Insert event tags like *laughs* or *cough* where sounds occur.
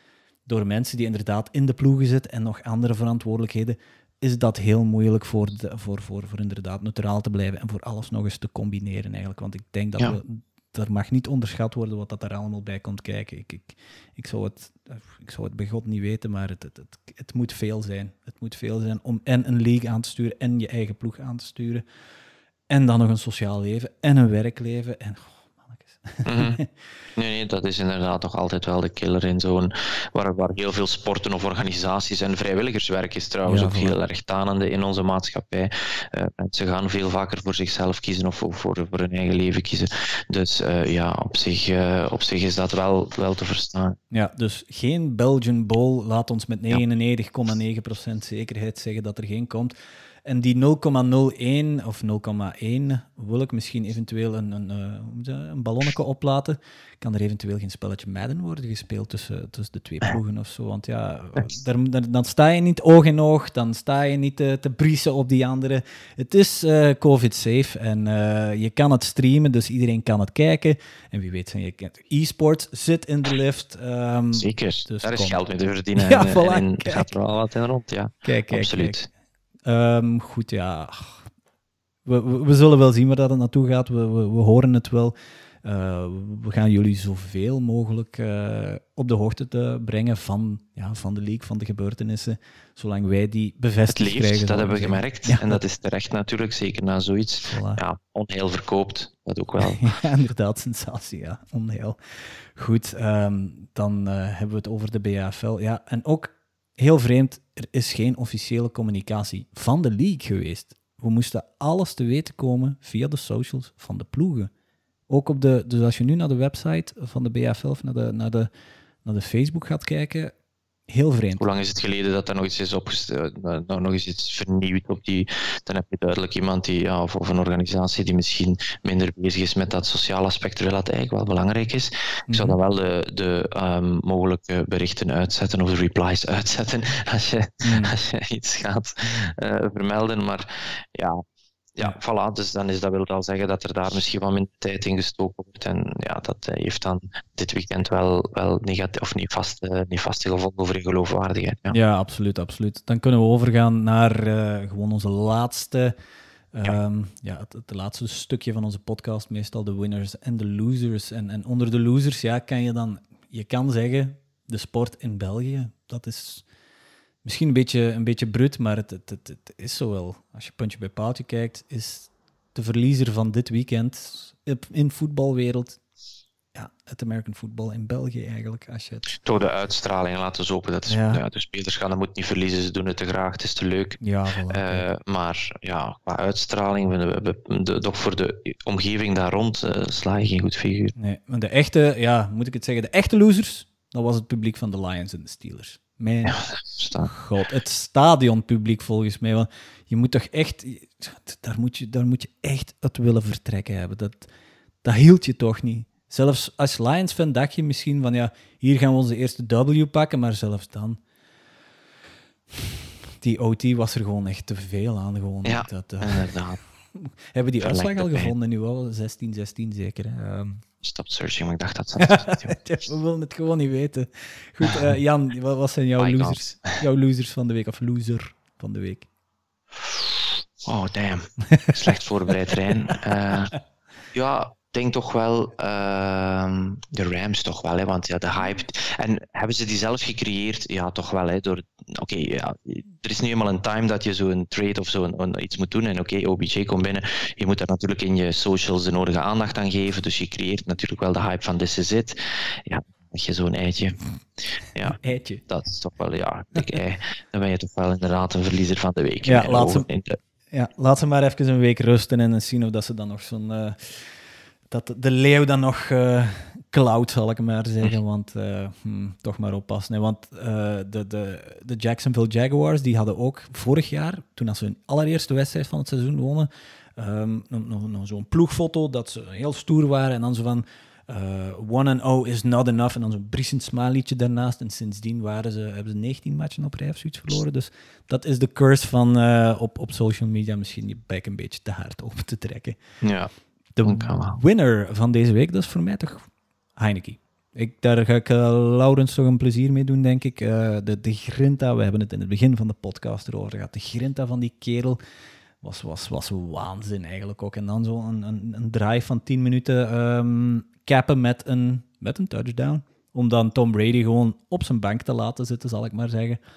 door mensen die inderdaad in de ploegen zitten en nog andere verantwoordelijkheden, is dat heel moeilijk voor, de, voor, voor, voor inderdaad neutraal te blijven en voor alles nog eens te combineren eigenlijk. Want ik denk dat we, er mag niet onderschat worden wat dat er allemaal bij komt kijken. Ik, ik, ik, zou, het, ik zou het bij God niet weten, maar het, het, het, het moet veel zijn. Het moet veel zijn om en een league aan te sturen en je eigen ploeg aan te sturen. En dan nog een sociaal leven en een werkleven. En Mhm. *laughs* Nee, nee, dat is inderdaad nog altijd wel de killer in zo'n waar, waar heel veel sporten of organisaties en vrijwilligerswerk is trouwens ook heel erg tanende in onze maatschappij. Uh, mensen gaan veel vaker voor zichzelf kiezen of voor, voor hun eigen leven kiezen. Dus uh, ja, op zich, uh, op zich is dat wel, wel te verstaan. Ja, dus geen Belgian Bowl. Laat ons met 99,9% zekerheid zeggen dat er geen komt. En die 0,01 of 0,1 wil ik misschien eventueel een, een, eh, een ballonnetje oplaten. Kan er eventueel geen spelletje Madden worden gespeeld tussen, tussen de twee ploegen of zo? Want ja, daar, dan sta je niet oog in oog, dan sta je niet te, te briesen op die andere. Het is uh, COVID-safe en uh, je kan het streamen, dus iedereen kan het kijken. En wie weet, e-sport, zit in de lift. Um, Zeker, dus daar is geld mee te verdienen. Ja, en, voilà, en, gaat er wel wat in rond, ja. Kijk, kijk, Absoluut. Um, goed, ja. We, we, zullen wel zien waar dat naartoe gaat. We, we, we horen het wel. Uh, we gaan jullie zoveel mogelijk uh, op de hoogte te brengen van, ja, van de leak, van de gebeurtenissen, zolang wij die bevestigd het krijgen. Dat hebben we gemerkt. Ja. En dat is terecht natuurlijk, zeker na zoiets. Voilà. Ja, onheil verkoopt, dat ook wel. *laughs* ja, inderdaad, sensatie, ja, onheil. Goed, um, dan uh, hebben we het over de BAFL. Ja, en ook heel vreemd, er is geen officiële communicatie van de league geweest. We moesten alles te weten komen via de socials van de ploegen. Ook op de, dus als je nu naar de website van de BFL of naar de, naar de, naar de Facebook gaat kijken, Heel vreemd. Hoe lang is het geleden dat er nog iets is opgesteld, eh, nou, nog eens iets vernieuwd op die, dan heb je duidelijk iemand die, ja, of, een organisatie die misschien minder bezig is met dat sociale aspect, terwijl dat eigenlijk wel belangrijk is. Ik zou mhm. dan wel de, de um, mogelijke berichten uitzetten of de replies *laughs* uitzetten als je, mm. als je iets gaat uh, vermelden. Maar ja, ja, voilà. Dus dan is dat wil al zeggen dat er daar misschien wat minder tijd in gestoken wordt. En ja, dat eh, heeft dan dit weekend wel, wel negatief of niet vast, uh, niet vaste gevolgen voor je geloofwaardigheid. Ja. ja, absoluut, absoluut. Dan kunnen we overgaan naar uh, gewoon onze laatste. Ja. Um, ja, het, het, laatste stukje van onze podcast, meestal de winners en de losers. En, en onder de losers, ja, kan je dan, je kan zeggen, de sport in België, dat is Misschien een beetje, een beetje brut, maar het, het, het, het is zo wel. Als je puntje bij paaltje kijkt, is de verliezer van dit weekend in voetbalwereld ja, het American football in België eigenlijk. Als je het... Door de uitstraling laten ze hopen dat de, ja. de spelers gaan, dat moet niet verliezen, ze doen het te graag, het is te leuk. Ja, uh, maar ja, qua uitstraling, we, we, de, toch voor de omgeving daar rond uh, sla je geen goed figuur. Nee, maar de echte, ja, moet ik het zeggen, de echte losers, dat was het publiek van de Lions en de Steelers. Mijn Ja, god, het stadionpubliek volgens mij. Want je moet toch echt, daar moet je, daar moet je echt het willen vertrekken hebben. Dat, dat hield je toch niet. Zelfs als Lions-fan dacht je misschien van ja, hier gaan we onze eerste W pakken, maar zelfs dan. Die OT was er gewoon echt te veel aan. Gewoon. Ja. Dat, eh, Inderdaad. *laughs* hebben die uitslag al gevonden nu al? 16-16 zeker. Hè? Ehm, Stop searching, maar ik dacht dat dat... *laughs* we willen het gewoon niet weten. Goed, eh, Jan, wat, wat zijn jouw losers, jouw losers van de week? Of loser van de week? Oh, damn. Slecht voorbereid, Rijn. *laughs* Eh, ja, denk toch wel ehm, de Rams toch wel, hè, want ja, de hype... En hebben ze die zelf gecreëerd? Ja, toch wel. Hè, door... Oké, ja, er is nu eenmaal een time dat je zo'n trade of zo een- een- iets moet doen. En oké, OBJ komt binnen. Je moet daar natuurlijk in je socials de nodige aandacht aan geven. Dus je creëert natuurlijk wel de hype van this is it. Ja, heb je zo'n eitje. Ja, *laughs* Eitje. dat is toch wel, ja, ei. Dan ben je toch wel inderdaad een verliezer van de week. Ja, laat ze- Ja, laat ze maar even een week rusten en zien of dat ze dan nog zo'n... eh, dat de leeuw dan nog eh cloud, zal ik maar zeggen. Want eh, hm, toch maar oppassen. Hè. Want eh, de, de, de Jacksonville Jaguars, die hadden ook vorig jaar, toen als ze hun allereerste wedstrijd van het seizoen wonnen, ehm, nog, nog, zo'n ploegfoto dat ze heel stoer waren. En dan zo van... one and oh is not enough. En dan zo'n briesend smalietje daarnaast. En sindsdien waren ze, hebben ze 19 matchen op rij of zoiets verloren. Dus dat is de curse van op, op social media misschien je bek een beetje te hard open te trekken. ja. De winner van deze week, dat is voor mij toch Heineken. Ik, daar ga ik eh, Laurens toch een plezier mee doen, denk ik. Eh, de, de grinta, we hebben het in het begin van de podcast erover gehad. De grinta van die kerel was, was, was waanzin eigenlijk ook. En dan zo een, een, een drive van 10 minuten ehm cappen met een, met een touchdown. Om dan Tom Brady gewoon op zijn bank te laten zitten, zal ik maar zeggen.